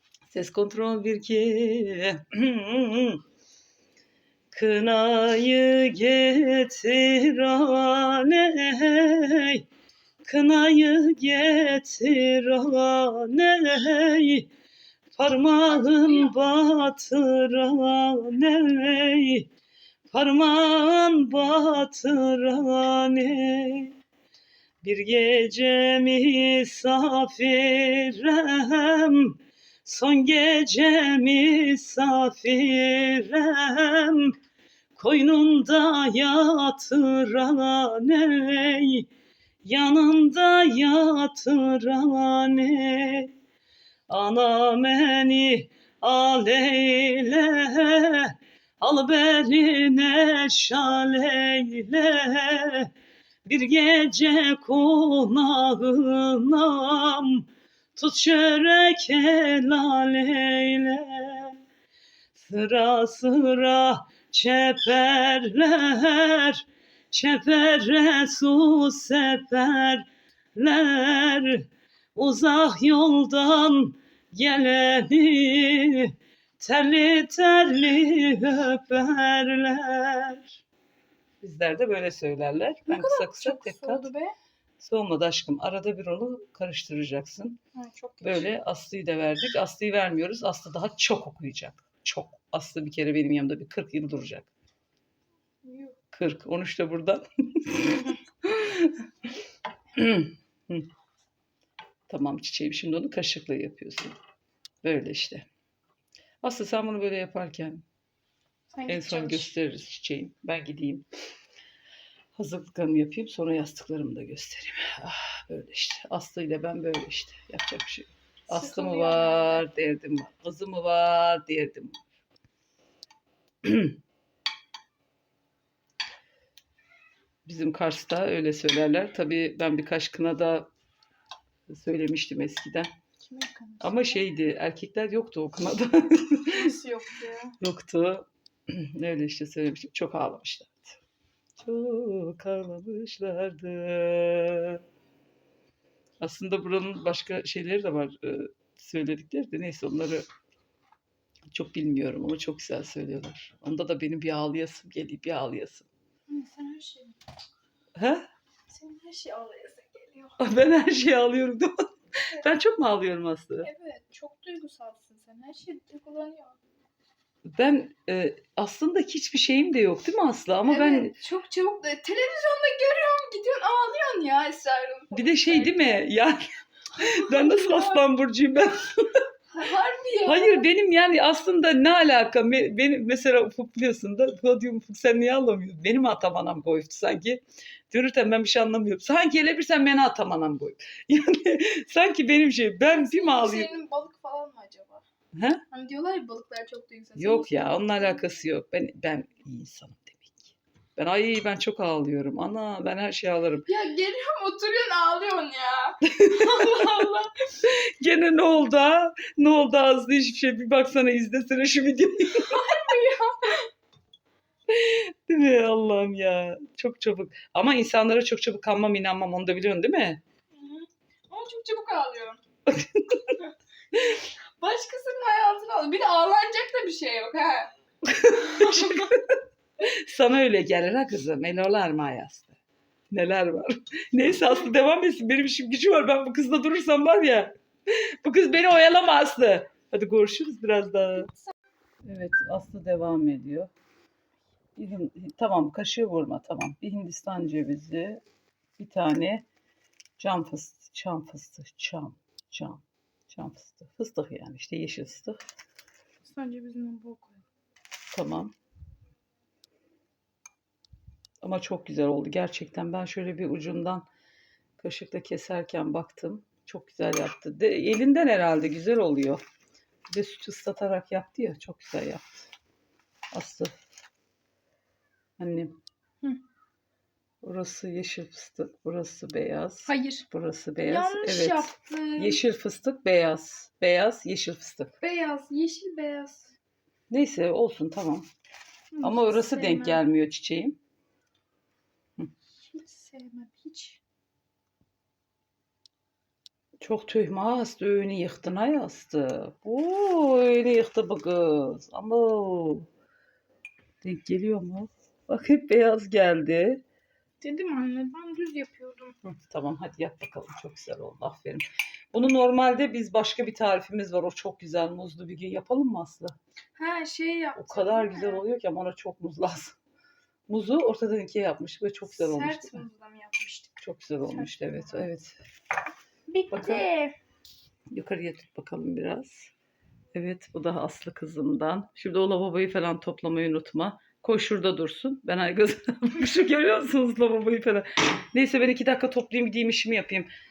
ses kontrol bir ki Kınayı getir aney Kınayı getir aney Parmağın batır aney Parmağın batır aney Bir gece misafirem Son gece misafirem. Koynunda yatır aney Yanında yatır aney Ana beni al eyle Al beline şal eyle. Bir gece konağınam Tut çörek helal eyle. Sıra sıra çeperler Çepere su seperler Uzak yoldan geleni Terli terli öperler Bizler de böyle söylerler. Ben kısa kısa Çok tek kat soğudu be. soğumadı aşkım. Arada bir onu karıştıracaksın. Ha, çok. Böyle Aslı'yı da verdik. Aslı'yı vermiyoruz. Aslı daha çok okuyacak. Çok. Aslı bir kere benim yanımda bir 40 yıl duracak. Yuh. 40. 13 de buradan. Tamam çiçeğim. Şimdi onu kaşıkla yapıyorsun. Böyle işte. Aslında sen bunu böyle yaparken Sen en son çalış. gösteririz çiçeğim. Ben gideyim. Hazırlıklarımı yapayım. Sonra yastıklarımı da göstereyim. Ah, böyle işte. Aslı ile ben böyle işte. Yapacak bir şey yok. Aslı mı Sıkılıyor var, derdim var. Kızı mı var, derdim var. Bizim Kars'ta öyle söylerler. Tabii ben birkaç kınada söylemiştim eskiden. Kanısı? Ama şeydi, erkekler yoktu o kınada. Nasıl yoktu ya? yoktu. Öyle işte söylemiştim. Çok ağlamışlardı. Çok ağlamışlardı. Aslında buranın başka şeyleri de var. e, Söyledikleri de neyse onları çok bilmiyorum ama çok güzel söylüyorlar. Onda da benim bir ağlayasım geliyor, bir ağlayasım. Sen her şey, He? senin her şey ağlayasın. Ben her şeye ağlıyorum? Ben çok mu ağlıyorum Aslı? Evet, çok duygusalsın sen. Her şey duygulanıyor. Ben e, aslında hiçbir şeyim de yok değil mi Aslı? Ama ben Evet, çok çabuk da televizyonda görüyorum gidiyorsun ağlıyorsun ya Esra'nın. bir de şey değil mi? Yani ben nasıl aslan burcuyum ben? Harbi ya. Hayır benim yani aslında ne alaka? Benim mesela Ufuk biliyorsun da diyorum Ufuk sen niye anlamıyorsun? Benim atam anam koydu sanki. Dönürten ben bir şey anlamıyorum. Sanki hele bir sen beni atam anam koydu. Yani sanki benim şey ben bir mi ağlayayım? Senin balık falan mı acaba? He? Hani diyorlar ya balıklar çok duygusal. Yok ya onunla alakası yok. Ben ben iyi insanım demek ki. Ben ay ben çok ağlıyorum. Ana ben her şeyi ağlarım. Ya geliyorum oturuyorsun ağlıyorsun ya. Allah Allah. Gene ne oldu ha? Ne oldu Azlı hiçbir şey. Bir baksana izlesene şu videoyu. değil mi Allah'ım ya. Çok çabuk. Ama insanlara çok çabuk kanmam inanmam onu da biliyorsun değil mi? Hı hı. Ama çok çabuk ağlıyorum. Başkasının hayatını al. Bir de ağlanacak da bir şey yok ha. Sana öyle gelir ha kızım. Elolar mı Ayaslı? Neler var? Neyse Aslı devam etsin. Benim işim gücü var. Ben bu kızla durursam var ya. Bu kız beni oyalama Aslı. Hadi görüşürüz biraz daha. Evet Aslı devam ediyor. Bir tamam kaşığı vurma tamam. Bir Hindistan cevizi. Bir tane cam fıstığı. Çam fıstığı. Çam. Çam. Çam fıstığı. Fıstık yani işte yeşil fıstık. Sence bizimle bol koy. Tamam. Ama çok güzel oldu gerçekten. Ben şöyle bir ucundan kaşıkla keserken baktım. Çok güzel yaptı. De, elinden herhalde güzel oluyor. Bir de süt ıslatarak yaptı ya. Çok güzel yaptı. Aslı. Annem. Hı. Burası yeşil fıstık. Burası beyaz. Hayır. Burası beyaz. Yanlış evet. yaptın. Yeşil fıstık beyaz. Beyaz yeşil fıstık. Beyaz, yeşil beyaz. Neyse olsun tamam. Hı, Ama hiç orası sevmem. denk gelmiyor çiçeğim. Hiç sevmem hiç. Çok tühme astı, öğünü yıktın ay astı. Oo, öyle yıktı bu kız. Ama denk geliyor mu? Bak hep beyaz geldi. Dedim anne ben düz yapıyordum. Hı, tamam hadi yap bakalım. Çok güzel oldu. Aferin. Bunu normalde biz başka bir tarifimiz var. O çok güzel muzlu bir gün yapalım mı Aslı? Ha şey yaptım. O kadar mi? güzel oluyor ki ama ona çok muz lazım. Muzu ortadan ikiye yapmış ve çok güzel olmuş. Sert muzla mı yapmıştık? Çok güzel olmuştu evet. Evet. Bitti. Bakın. Yukarıya tut bakalım biraz. Evet bu da Aslı kızımdan. Şimdi o lavaboyu falan toplamayı unutma. Koy şurada dursun. Ben Aygaz şu görüyor musunuz lavaboyu falan. Neyse ben iki dakika toplayayım gideyim işimi yapayım.